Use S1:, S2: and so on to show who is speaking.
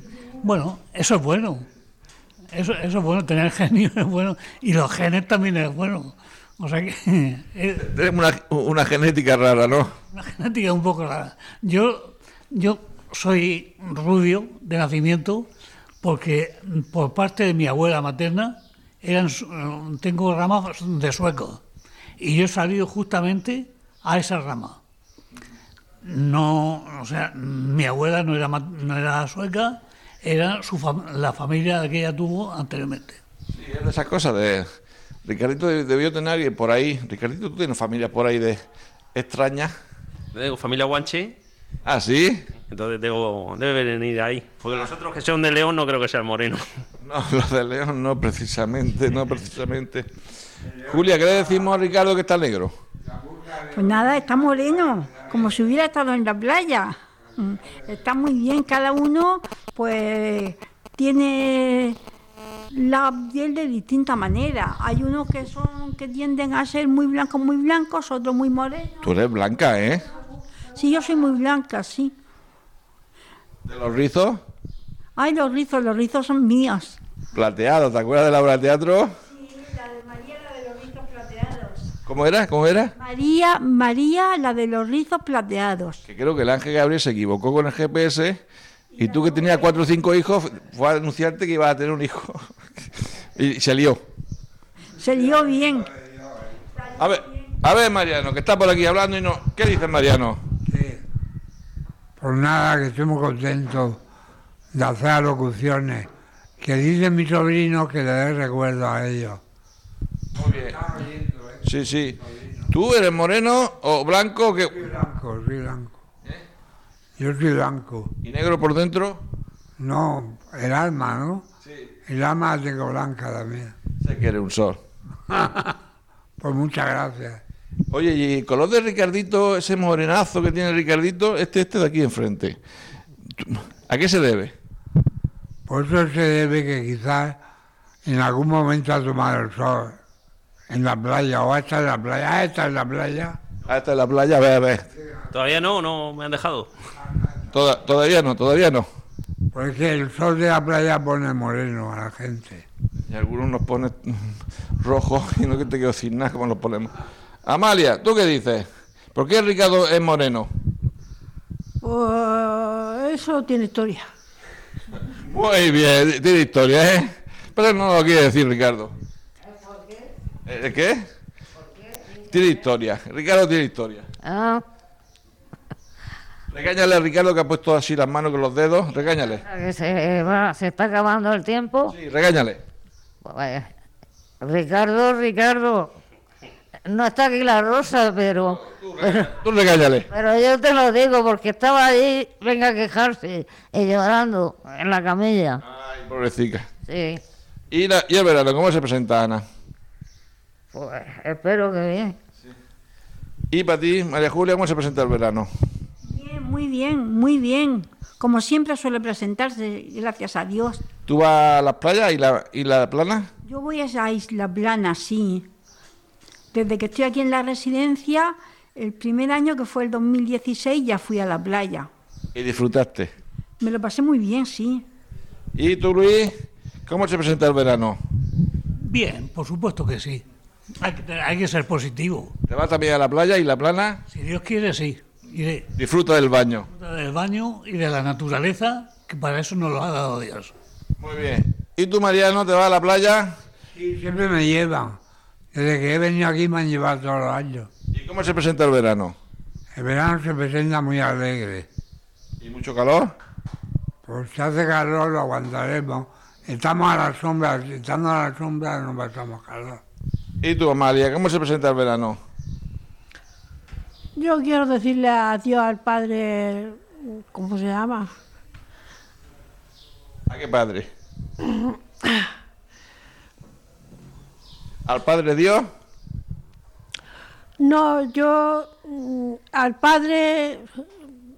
S1: Bueno, eso es bueno. Eso, eso es bueno, tener genio es bueno. Y los genes también es bueno. O sea que es
S2: Tenemos una, una genética rara, ¿no?
S1: una genética un poco rara. Yo, yo soy rubio de nacimiento porque por parte de mi abuela materna eran, su- eh, tengo ramas de suecos. Y yo he salido justamente a esa rama. no, o sea, mi abuela no era, ma- no era sueca, era su fam- la familia que ella tuvo anteriormente.
S2: Sí, es de esas cosas de. Ricardito deb- debió tener alguien por ahí. Ricardito, tú tienes familia por ahí de extraña.
S3: Tengo familia guanche
S2: ¿Ah, sí?
S3: Entonces debo, debe venir ahí. Porque los otros que son de León no creo que sean moreno.
S2: No, los de León no precisamente, no precisamente. Julia, ¿qué le decimos a Ricardo que está negro?
S4: Pues nada, está moreno, como si hubiera estado en la playa. Mm, Está muy bien, cada uno pues tiene la piel de distinta manera. Hay unos que son que tienden a ser muy blancos, muy blancos, otros muy morenos.
S2: Tú eres blanca, ¿eh?
S4: Sí, yo soy muy blanca, sí.
S2: De los rizos,
S4: Ay, los rizos, los rizos son míos.
S2: plateados, ¿te acuerdas de la obra de teatro?
S4: La de María, la de los rizos plateados.
S2: ¿Cómo era? ¿Cómo era?
S4: María, María, la de los rizos plateados.
S2: Que creo que el ángel Gabriel se equivocó con el GPS y tú que tenías cuatro o cinco hijos fue a anunciarte que ibas a tener un hijo. y se lió.
S4: Se lió bien.
S2: A ver, a ver, Mariano, que está por aquí hablando y no. ¿Qué dices, Mariano?
S5: Sí. Por nada, que estoy muy contento de hacer locuciones. Que dice mi sobrino que le dé recuerdo a ellos.
S2: Muy bien. Sí, sí. ¿Tú eres moreno o blanco o qué?
S5: Blanco, soy blanco. Yo soy blanco.
S2: y negro por dentro?
S5: No, el alma, ¿no? El alma la tengo blanca también.
S2: Sé que eres un sol.
S5: Pues muchas gracias.
S2: Oye, y el color de Ricardito, ese morenazo que tiene Ricardito, este, este de aquí enfrente. ¿A qué se debe?
S5: Por eso se debe que quizás en algún momento ha tomado el sol en la playa o está en la playa. Ah, está en la playa.
S2: Ah, está en la playa, a ver, a ver.
S3: Todavía no, no me han dejado.
S2: Toda- todavía no, todavía no.
S5: Porque el sol de la playa pone moreno a la gente.
S2: Y algunos nos ponen rojos y no que te quedo sin nada como nos ponemos. Amalia, ¿tú qué dices? ¿Por qué Ricardo es moreno?
S6: Pues, eso tiene historia.
S2: Muy bien, tiene historia, ¿eh? Pero no lo quiere decir Ricardo. ¿Por qué? ¿El qué? Tiene historia, Ricardo tiene historia.
S7: Ah,
S2: Regáñale a Ricardo que ha puesto así las manos con los dedos, regáñale.
S7: que se, va, se está acabando el tiempo.
S2: Sí, regáñale.
S7: Pues, Ricardo, Ricardo, no está aquí la rosa, pero, pero,
S2: Tú regáñale.
S7: pero yo te lo digo porque estaba ahí, venga a quejarse y llorando en la camilla.
S2: Ay, pobrecita.
S7: Sí,
S2: Y, la, y el verano, ¿cómo se presenta Ana?
S7: pues espero que bien.
S2: Y para ti, María Julia, ¿cómo se presenta el verano?
S4: Bien, muy bien, muy bien. Como siempre suele presentarse, gracias a Dios.
S2: ¿Tú vas a las playas y la, y la plana?
S4: Yo voy a esa isla plana, sí. Desde que estoy aquí en la residencia, el primer año que fue el 2016 ya fui a la playa.
S2: Y disfrutaste.
S4: Me lo pasé muy bien, sí.
S2: ¿Y tú, Luis? ¿Cómo se presenta el verano?
S1: Bien, por supuesto que sí. Hay que, tener- hay que ser positivo.
S2: ¿Te vas también a la playa y la plana?
S1: Si Dios quiere, sí. Iré
S2: Disfruta del baño.
S1: del baño y de la naturaleza, que para eso nos lo ha dado Dios.
S2: Muy bien. ¿Y tú, Mariano, te vas a la playa?
S5: Y siempre me llevan. Desde que he venido aquí me han llevado todos los años.
S2: ¿Y cómo se presenta el verano?
S5: El verano se presenta muy alegre.
S2: ¿Y mucho calor?
S5: Pues si hace calor lo aguantaremos. Estamos a la sombra, estando a la sombra no pasamos calor.
S2: ¿Y tú, Amalia, cómo se presenta el verano?
S6: Yo quiero decirle adiós al padre, ¿cómo se llama?
S2: ¿A qué padre? ¿Al Padre Dios?
S6: No, yo mm, al padre,